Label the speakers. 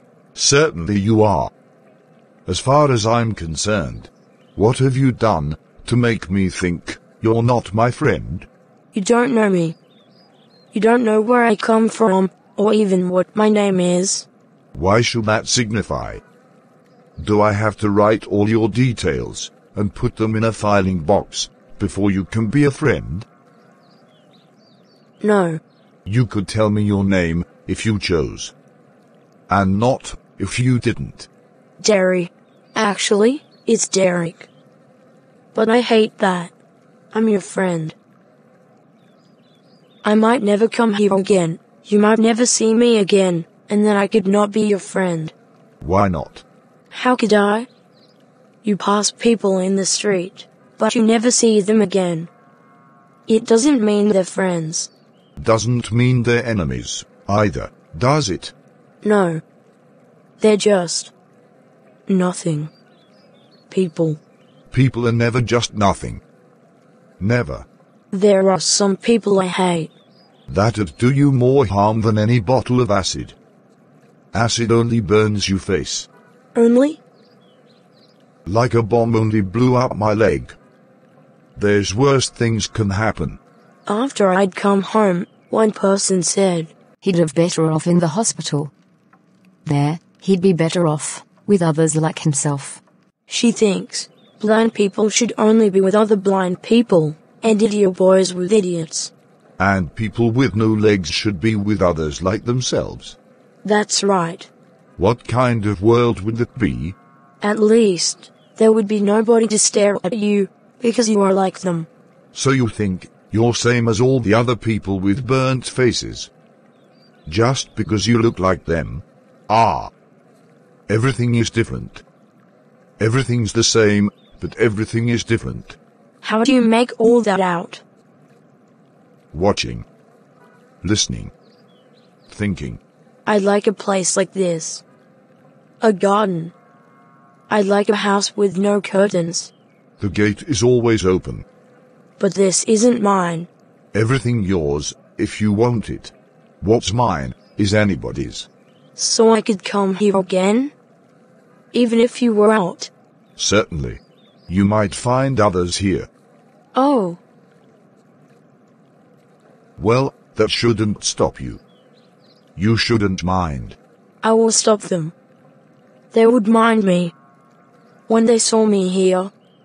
Speaker 1: Certainly you are. As far as I'm concerned, what have you done to make me think you're not my friend?
Speaker 2: You don't know me. You don't know where I come from, or even what my name is.
Speaker 1: Why should that signify? Do I have to write all your details and put them in a filing box before you can be a friend?
Speaker 2: No.
Speaker 1: You could tell me your name if you chose. And not if you didn't.
Speaker 2: Derry. Actually, it's Derek. But I hate that. I'm your friend. I might never come here again. You might never see me again, and then I could not be your friend.
Speaker 1: Why not?
Speaker 2: How could I? You pass people in the street, but you never see them again. It doesn't mean they're friends.
Speaker 1: Doesn't mean they're enemies, either, does it?
Speaker 2: No. They're just nothing. People.
Speaker 1: People are never just nothing. Never.
Speaker 2: There are some people I hate.
Speaker 1: That'd do you more harm than any bottle of acid. Acid only burns you face.
Speaker 2: Only?
Speaker 1: Like a bomb only blew up my leg. There's worse things can happen.
Speaker 2: After I'd come home, one person said,
Speaker 3: He'd have better off in the hospital. There, he'd be better off, with others like himself.
Speaker 2: She thinks blind people should only be with other blind people, and idiot boys with idiots.
Speaker 1: And people with no legs should be with others like themselves.
Speaker 2: That's right.
Speaker 1: What kind of world would it be?
Speaker 2: At least, there would be nobody to stare at you, because you are like them.
Speaker 1: So you think you're same as all the other people with burnt faces? Just because you look like them? Ah. Everything is different. Everything's the same, but everything is different.
Speaker 2: How do you make all that out?
Speaker 1: Watching. Listening. Thinking.
Speaker 2: I'd like a place like this. A garden. I'd like a house with no curtains.
Speaker 1: The gate is always open.
Speaker 2: But this isn't mine.
Speaker 1: Everything yours, if you want it. What's mine, is anybody's.
Speaker 2: So I could come here again? Even if you were out.
Speaker 1: Certainly. You might find others here.
Speaker 2: Oh,
Speaker 1: Well, that shouldn't stop you. You shouldn't mind.
Speaker 2: I will stop them. They would mind me. When they saw me here,